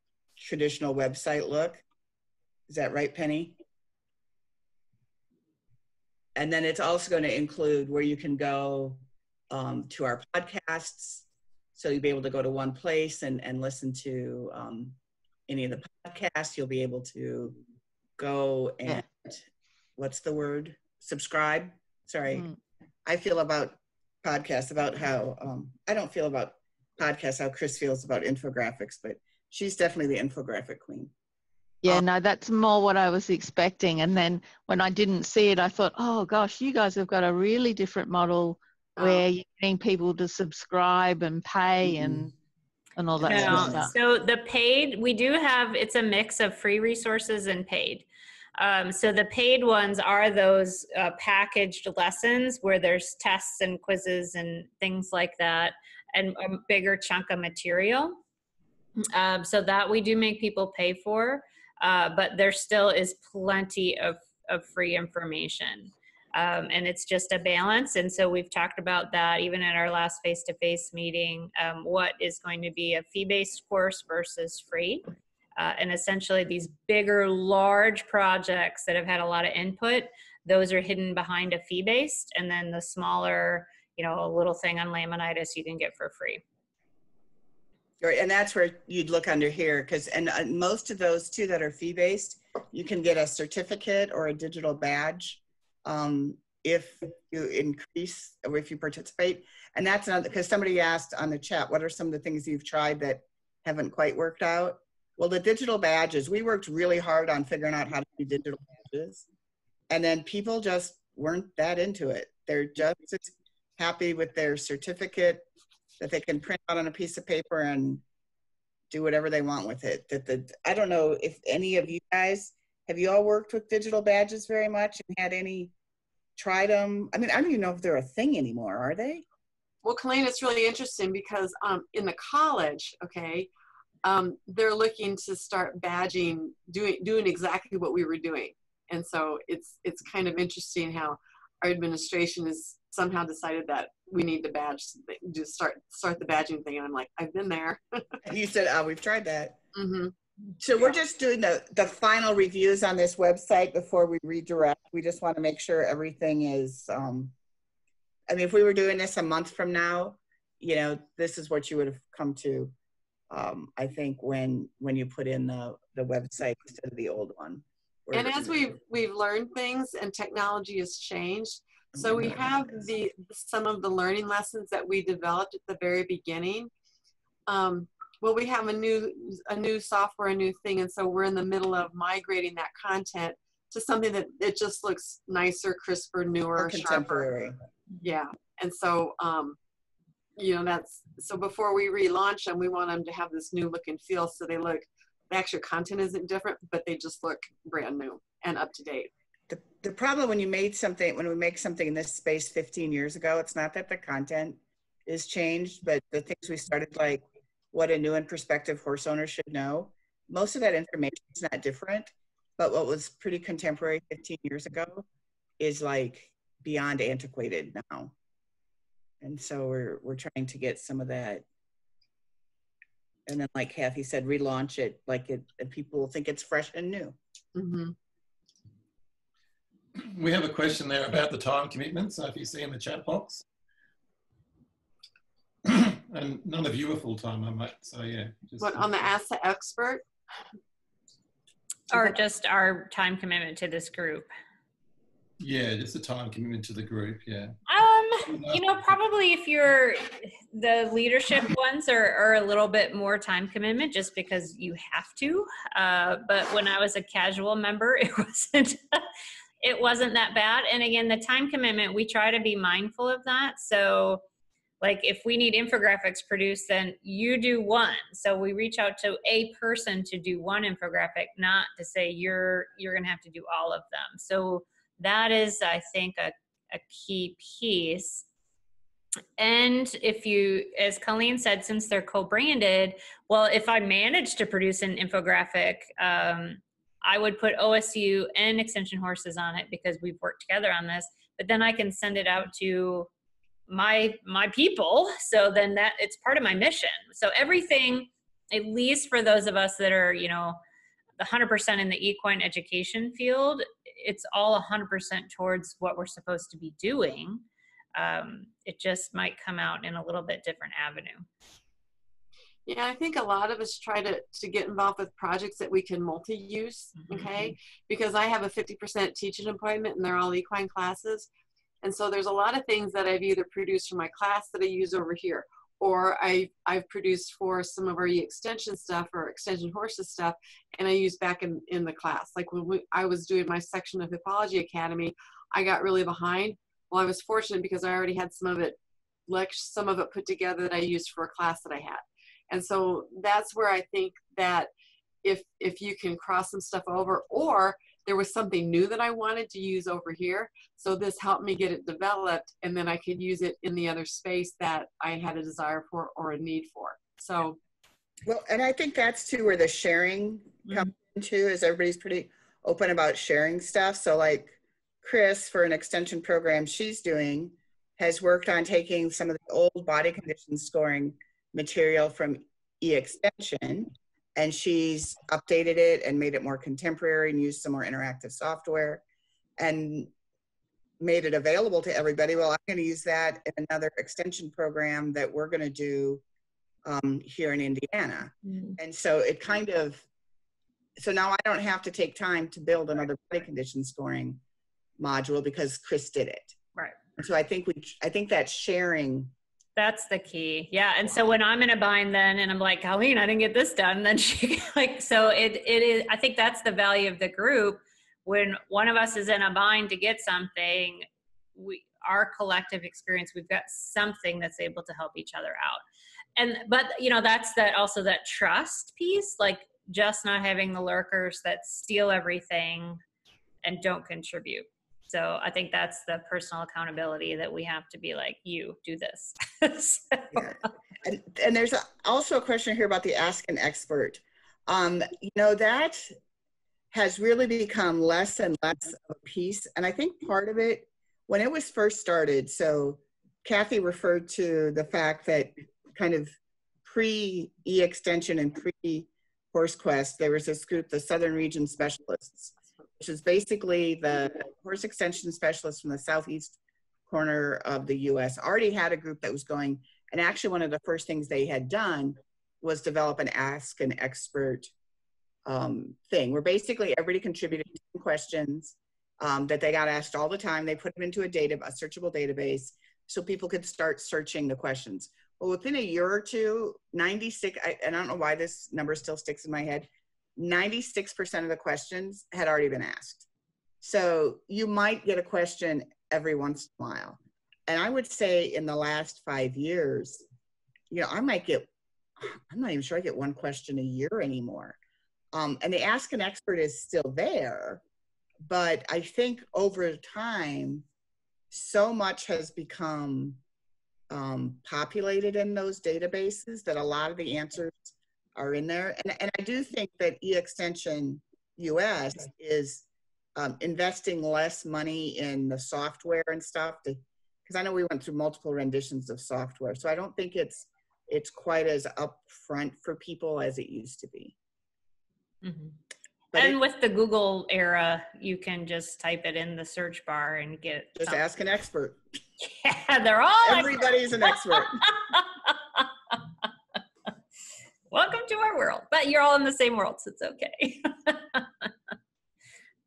traditional website look. Is that right, Penny? And then it's also going to include where you can go um, to our podcasts. So you'll be able to go to one place and, and listen to um, any of the podcasts. You'll be able to go and, what's the word? Subscribe. Sorry. Mm. I feel about podcasts about how, um, I don't feel about podcasts how Kris feels about infographics, but she's definitely the infographic queen. Yeah, no, that's more what I was expecting. And then when I didn't see it, I thought, oh gosh, you guys have got a really different model Oh. where you're getting people to subscribe and pay Mm-hmm. and and all that sort of stuff. So the paid, we do have, it's a mix of free resources and paid. Um, so the paid ones are those uh, packaged lessons where there's tests and quizzes and things like that, and a bigger chunk of material. Um, so that we do make people pay for, uh, but there still is plenty of, of free information. Um, and it's just a balance. And so we've talked about that even at our last face to face meeting um, what is going to be a fee based course versus free. Uh, and essentially, these bigger, large projects that have had a lot of input, those are hidden behind a fee based. And then the smaller, you know, a little thing on laminitis you can get for free. Right, and that's where you'd look under here, because, and uh, most of those too that are fee-based, you can get a certificate or a digital badge um, if you increase, or if you participate. And that's another, because somebody asked on the chat, what are some of the things you've tried that haven't quite worked out? Well, the digital badges, we worked really hard on figuring out how to do digital badges. And then people just weren't that into it. They're just happy with their certificate that they can print out on a piece of paper and do whatever they want with it. That the I don't know if any of you guys have you all worked with digital badges very much and had any tried them. I mean, I don't even know if they're a thing anymore. Are they? Well, Colleen, it's really interesting because um, in the college, okay, um, they're looking to start badging, doing doing exactly what we were doing, and so it's it's kind of interesting how our administration has somehow decided that we need to badge, just start start the badging thing, and I'm like, I've been there. You said, oh, we've tried that. hmm So we're just doing the, the final reviews on this website before we redirect. We just want to make sure everything is, um, I mean, if we were doing this a month from now, you know, this is what you would have come to. Um, I think when, when you put in the, the website instead of the old one. And as we've we've learned things and technology has changed, so we have the some of the learning lessons that we developed at the very beginning. Um, well, we have a new a new software, a new thing, and so we're in the middle of migrating that content to something that it just looks nicer, crisper, newer, More sharper. contemporary. Yeah, and so um, you know that's so before we relaunch them, we want them to have this new look and feel, so they look. The actual content isn't different, but they just look brand new and up to date. The, the problem when you made something, when we make something in this space 15 years ago, it's not that the content is changed, but the things we started like what a new and prospective horse owner should know, most of that information is not different, but what was pretty contemporary 15 years ago is like beyond antiquated now. And so we're, we're trying to get some of that. And then like Kathy said, relaunch it like it, and people think it's fresh and new. Mm-hmm. We have a question there about the time commitment. So if you see in the chat box, and none of you are full time, I might. So yeah. Just, What on the Ask the Expert? Or just our time commitment to this group. yeah, just the time commitment to the group. Yeah. Um, you know, probably if you're the leadership ones are, are a little bit more time commitment just because you have to. Uh, but when I was a casual member, it wasn't it wasn't that bad. And again, the time commitment, we try to be mindful of that. So like if we need infographics produced, then you do one. So we reach out to a person to do one infographic, not to say you're you're gonna have to do all of them. So that is, I think, a a key piece. And if you, as Colleen said, since they're co-branded, well, if I manage to produce an infographic um, I would put OSU and Extension Horses on it because we've worked together on this. But then I can send it out to my my people. So then that it's part of my mission. So everything, at least for those of us that are, you know, the 100% in the equine education field, it's all 100% towards what we're supposed to be doing. Um, it just might come out in a little bit different avenue. Yeah, I think a lot of us try to, to get involved with projects that we can multi-use, Mhm. okay? Because I have a 50% teaching appointment and they're all equine classes. And so there's a lot of things that I've either produced for my class that I use over here, or I, I've produced for some of our e-extension stuff or extension horses stuff, and I use back in, in the class. Like when we, I was doing my section of Hippology Academy, I got really behind. Well, I was fortunate because I already had some of it, some of it put together that I used for a class that I had. And so that's where I think that if if you can cross some stuff over or there was something new that I wanted to use over here. So this helped me get it developed and then I could use it in the other space that I had a desire for or a need for. So Well, and I think that's too where the sharing mm-hmm. comes into is everybody's pretty open about sharing stuff. So like Kris for an extension program she's doing has worked on taking some of the old body condition scoring material from e-extension and she's updated it and made it more contemporary and used some more interactive software and made it available to everybody. Well, I'm going to use that in another extension program that we're going to do um, here in Indiana. And so it kind of, so now I don't have to take time to build another body condition scoring module because Kris did it. Right. And so I think we, I think that sharing, That's the key. Yeah. And so when I'm in a bind then and I'm like, Colleen, I didn't get this done, then she like so it it is I think that's the value of the group. When one of us is in a bind to get something, we our collective experience, we've got something that's able to help each other out. And but you know, that's that also that trust piece, like just not having the lurkers that steal everything and don't contribute. So I think that's the personal accountability that we have to be like, you do this. So- yeah. and, and there's a, also a question here about the ask an expert. Um, you know, that has really become less and less of a piece. And I think part of it, when it was first started, so Kathy referred to the fact that kind of pre e extension and pre HorseQuest, there was this group, the Southern Region Specialists, which is basically the horse extension specialist from the southeast corner of the US, already had a group that was going. And actually, one of the first things they had done was develop an ask an expert um, thing where basically everybody contributed questions um, that they got asked all the time. They put them into a data, a searchable database, so people could start searching the questions. Well, within a year or two, 96, I, and I don't know why this number still sticks in my head, 96% of the questions had already been asked. So you might get a question every once in a while. And I would say in the last five years, you know, I might get, I'm not even sure I get one question a year anymore. Um, and the Ask an Expert is still there. But I think over time, so much has become um, populated in those databases that a lot of the answers are in there. And, and I do think that eExtension US is um, investing less money in the software and stuff because I know we went through multiple renditions of software. So I don't think it's it's quite as upfront for people as it used to be. Mhm. And it- with the Google era, you can just type it in the search bar and get. Just something. ask an expert. Yeah, they're all. Everybody's an expert. Welcome to our world, but you're all in the same world, so it's okay.